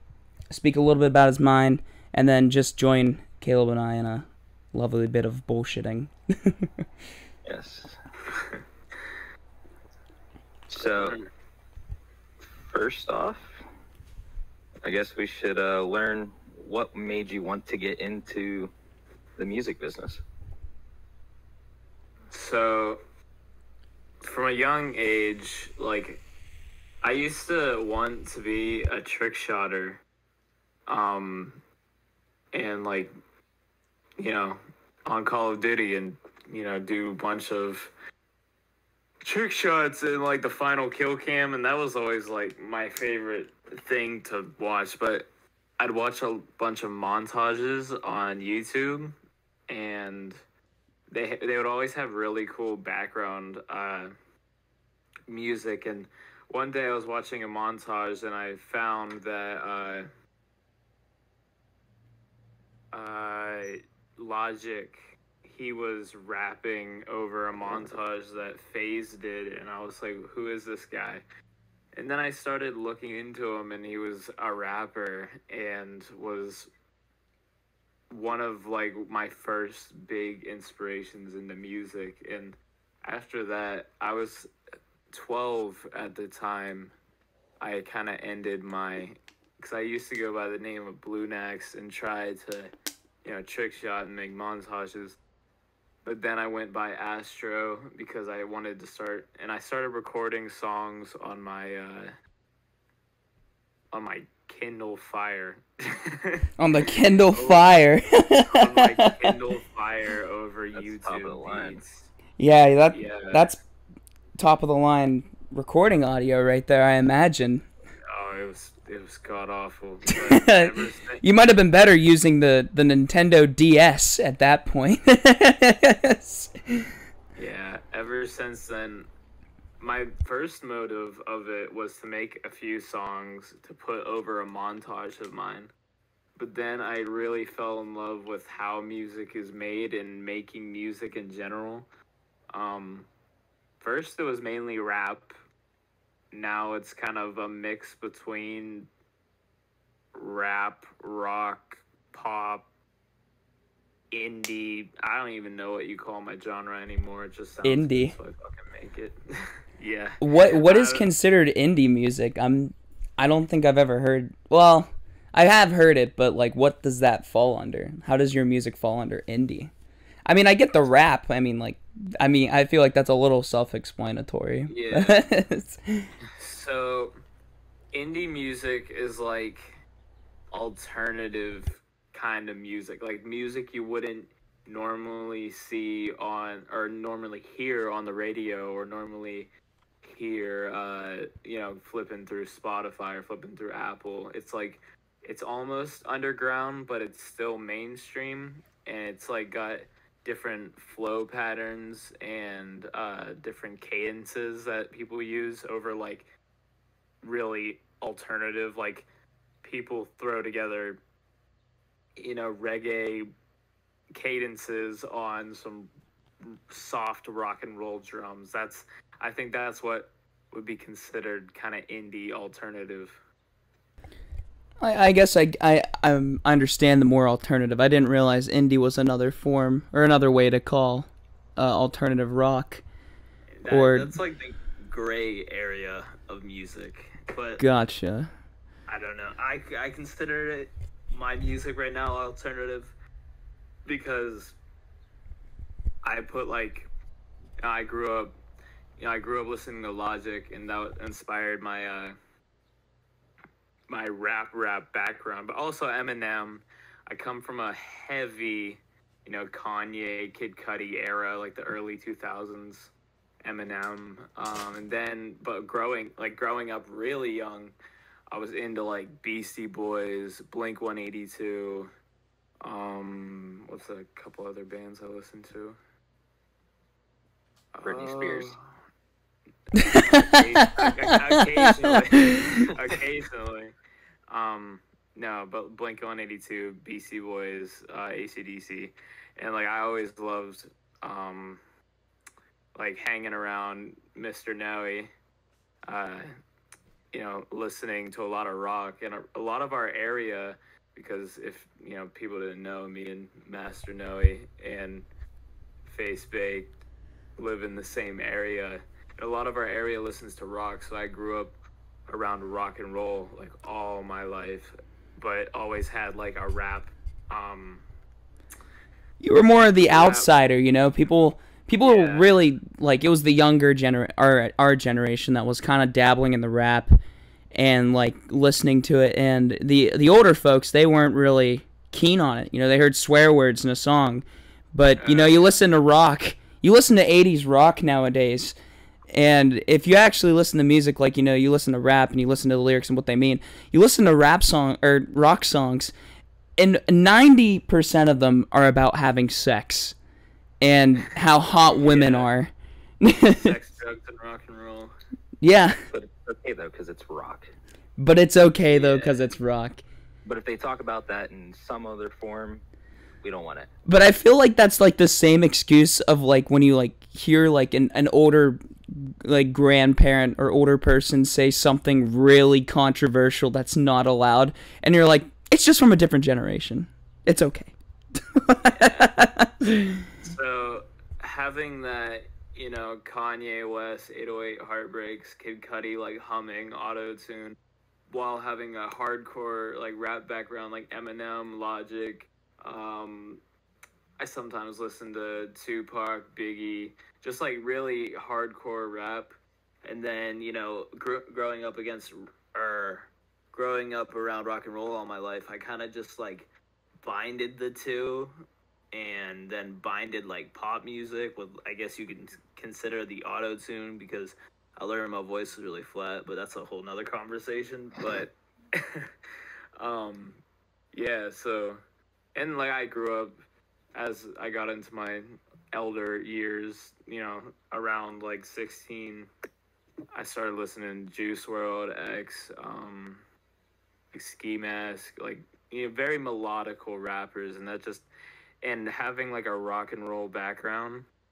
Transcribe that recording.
speak a little bit about his mind, and then just join Caleb and I in a lovely bit of bullshitting. Yes. so, first off, I guess we should uh, learn what made you want to get into the music business. So, from a young age, like, I used to want to be a trick shotter. Um, and, like, you know, on Call of Duty and, you know, do a bunch of trick shots and, like, the final kill cam. And that was always, like, my favorite thing to watch. But I'd watch a bunch of montages on YouTube and they they would always have really cool background uh, music. And one day I was watching a montage and I found that uh, uh, Logic he was rapping over a montage that FaZe did, and I was like, "Who is this guy?" And then I started looking into him, and he was a rapper and was one of like my first big inspirations into music and after that i was 12 at the time i kind of ended my because i used to go by the name of blue Nax and try to you know trick shot and make montages but then i went by astro because i wanted to start and i started recording songs on my uh on my kindle fire On the Kindle Fire. on my Kindle Fire over That's YouTube. top of the line. Yeah, that Yeah. that's top of the line recording audio right there. I imagine. Oh, it was it was god awful. But ever since- You might have been better using the, the Nintendo DS at that point. yeah, ever since then, my first motive of it was to make a few songs to put over a montage of mine. But then I really fell in love with how music is made and making music in general. Um, first, it was mainly rap. Now it's kind of a mix between rap, rock, pop, indie. I don't even know what you call my genre anymore. It just sounds Indie. Good, so I fucking make it. yeah. What what is considered indie music? I'm I don't think I've ever heard. Well, I have heard it, but like what does that fall under? How does your music fall under indie? I mean, I get the rap. I mean, like I mean, I feel like that's a little self-explanatory. Yeah. So, indie music is like alternative kind of music, like music you wouldn't normally see on or normally hear on the radio or normally hear, uh, you know, flipping through Spotify or flipping through Apple. It's like it's almost underground, but it's still mainstream, and it's like got different flow patterns and uh, different cadences that people use over like really alternative like people throw together you know reggae cadences on some soft rock and roll drums. That's i think that's what would be considered kind of indie alternative I, I guess I I um, I understand the more alternative. I didn't realize indie was another form or another way to call uh, alternative rock. That- Or- that's like the gray area of music but Gotcha. I don't know. I, I consider it my music right now alternative because I put like I grew up you know I grew up listening to Logic and that inspired my uh my rap rap background but also Eminem I come from a heavy you know Kanye Kid Cudi era like the early 2000s Eminem um and then but growing like growing up really young I was into like Beastie Boys, Blink 182. Um, what's a couple other bands I listened to? Britney Spears. Uh, occasionally, occasionally. Um, no, but Blink 182, Beastie Boys, uh, ACDC, and like I always loved, um, like hanging around Mr. Noe. Uh, you know, listening to a lot of rock and a, a lot of our area, because if you know people didn't know, me and Master Noe and Face Baked live in the same area. And a lot of our area listens to rock, so I grew up around rock and roll like all my life, but always had like a rap. Um, You were more of the Yeah. outsider, you know. People people Yeah. really like it was the younger gener our our generation that was kind of dabbling in the rap and like listening to it and the the older folks they weren't really keen on it. You know, they heard swear words in a song. But, you know, you listen to rock, you listen to 80s rock nowadays. And if you actually listen to music like you know, you listen to rap and you listen to the lyrics and what they mean, you listen to rap song or rock songs and 90% of them are about having sex and how hot women Yeah. are. sex, drugs, and rock and roll. yeah, But it's okay though, because it's rock. but it's okay though cuz it's rock. But if they talk about that in some other form, we don't want it. But I feel like that's like the same excuse of like when you like hear like an, an older like grandparent or older person say something really controversial that's not allowed and you're like it's just from a different generation. It's okay. So having that, you know, Kanye West, 808 Heartbreaks, Kid Cudi like humming auto tune, while having a hardcore like rap background like Eminem, Logic. Um, I sometimes listen to Tupac, Biggie, just like really hardcore rap, and then you know, gr- growing up against or growing up around rock and roll all my life, I kind of just like binded the two and then binded like pop music with I guess you can consider the auto tune because I learned my voice was really flat, but that's a whole nother conversation. But um yeah, so and like I grew up as I got into my elder years, you know, around like sixteen, I started listening to Juice WRLD X, um like Ski Mask, like you know, very melodical rappers and that just and having like a rock and roll background